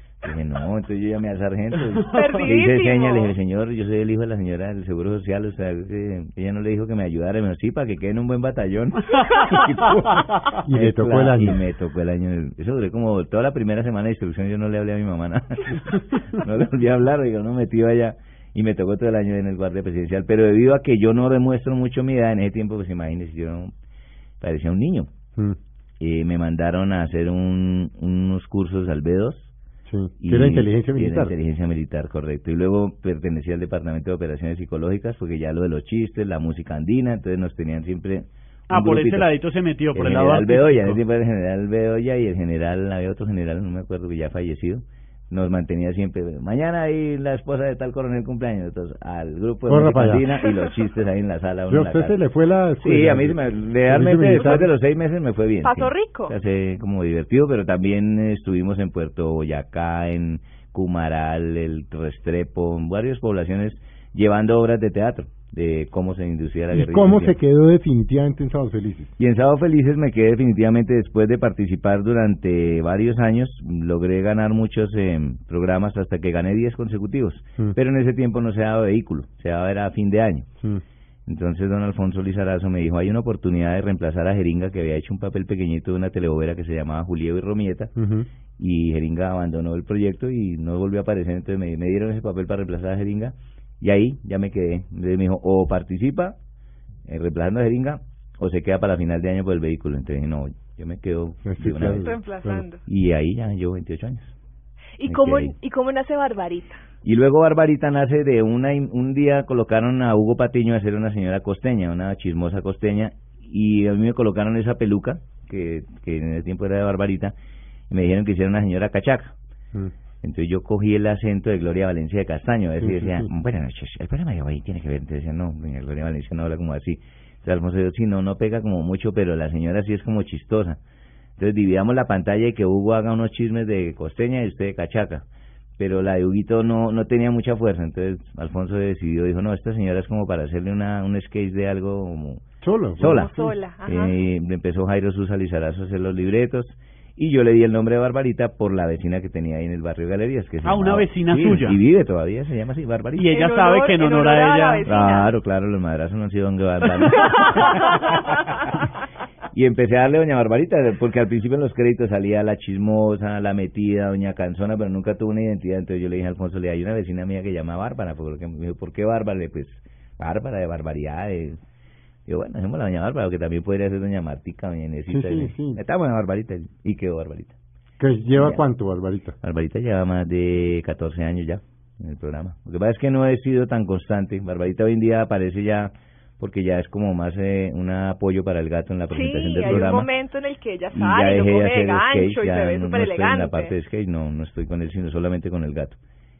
Dije, no, entonces yo llamé al sargento. y Le hice Perdidísimo. señas, le dije, señor, yo soy el hijo de la señora del Seguro Social, o sea, que ella no le dijo que me ayudara, me dijo, sí, para que quede en un buen batallón. Y le tocó el Eh, Claro, año. Y me tocó el año. Eso duré como toda la primera semana de instrucción, yo no le hablé a mi mamá nada. no le volví a hablar, digo, no metido allá. Y me tocó todo el año en el guardia presidencial. Pero debido a que yo no demuestro mucho mi edad en ese tiempo, pues imagínense, yo parecía un niño. Mm, Eh, me mandaron a hacer un, unos cursos al B2. sí. y- Que era inteligencia que era militar. inteligencia militar, correcto. Y luego pertenecía al Departamento de Operaciones Psicológicas, porque ya lo de los chistes, la música andina, entonces nos tenían siempre. un Ah, por ese grupito. ladito se metió, por el, lado general Bedoya, en ese artístico. tiempo era el general Bedoya y el general, había otro general, no me acuerdo, que ya fallecido, nos mantenía siempre, mañana ahí la esposa de tal coronel cumpleaños, entonces al grupo de Corra música para allá. andina y los chistes ahí en la sala. uno Pero en la usted se casa. le fue la... Sí, la- a mí se me- servicio realmente después militar. de los seis meses me fue bien. Pasó sí. rico. O sea, fue como divertido, pero también eh, estuvimos en Puerto Boyacá, en Cumaral, el Restrepo, en varias poblaciones llevando obras de teatro de cómo se inducía la ¿Y guerrilla. en cómo ese se tiempo. quedó definitivamente en Sábados Felices? Y en Sábado Felices me quedé definitivamente después de participar durante varios años. Logré ganar muchos eh, programas hasta que gané 10 consecutivos. Mm. Pero en ese tiempo no se daba vehículo, se daba era a fin de año. Mm. Entonces don Alfonso Lizarazo me dijo, hay una oportunidad de reemplazar a Jeringa que había hecho un papel pequeñito de una telenovela que se llamaba Julieo y Romieta. Ujú. Y Jeringa abandonó el proyecto y no volvió a aparecer. Entonces me, me dieron ese papel para reemplazar a Jeringa. Y ahí ya me quedé. Entonces me dijo, o participa eh, reemplazando a Jeringa o se queda para final de año por el vehículo. Entonces dije, no, yo me quedo Sí, de una claro. vez. Reemplazando. Y ahí ya llevo 28 años. ¿Y Ok. cómo, ¿Y cómo nace Barbarita? Y luego Barbarita nace de una im- un día colocaron a Hugo Patiño a ser una señora costeña, una chismosa costeña, y a mí me colocaron esa peluca, que, que en ese tiempo era de Barbarita, y me dijeron que hiciera una señora cachaca. Mm. Entonces yo cogí el acento de Gloria Valencia de Castaño, Sí, y sí, decía, sí. buenas noches, el programa de hoy tiene que ver, entonces decía, no, doña Gloria Valencia no habla como así. Entonces Alfonso dijo, sí, no, no pega como mucho, pero la señora sí es como chistosa. Entonces dividamos la pantalla y que Hugo haga unos chismes de costeña y usted de cachaca. Pero la de Huguito no, no tenía mucha fuerza, entonces Alfonso decidió, dijo, no, esta señora es como para hacerle una, un sketch de algo como Solo. fue. sola. Sola, ajá. Eh, empezó Jairo Susa Lizarazo a hacer los libretos y yo le di el nombre de Barbarita por la vecina que tenía ahí en el barrio Galerías. Que se Ah, una llamaba- vecina Sí, suya. Y vive todavía, se llama así, Barbarita. Y ella En sabe honor- que en en honor, honor a a la ella... vecina. Claro, claro, los madrazos no han sido donde Barbarita. y empecé a darle a Doña Barbarita, porque al principio en los créditos salía la chismosa, la metida, Doña Canzona, pero nunca tuvo una identidad. Entonces yo le dije a Alfonso, le dije, hay una vecina mía que llama Bárbara, porque me dijo, ¿por qué Bárbara? Le dije, Pues Bárbara de barbaridades. Yo, bueno, hacemos la Doña Bárbara, que también podría ser Doña Martica, Doña Inesita. Sí, sí, y- sí. Estamos en Barbarita, y quedó Barbarita. ¿Que lleva Ya. cuánto, Barbarita? Barbarita lleva más de 14 años ya en el programa. Lo que pasa es que no he sido tan constante. Barbarita hoy en día aparece ya porque ya es como más eh, un apoyo para el gato en la presentación Sí, del hay un programa. momento en el que ella y ya sale y lo dejé de coge de hacer skate, gancho y ya se ve no, súper no estoy en la parte de elegante. skate, no, no estoy con él, sino solamente con el gato.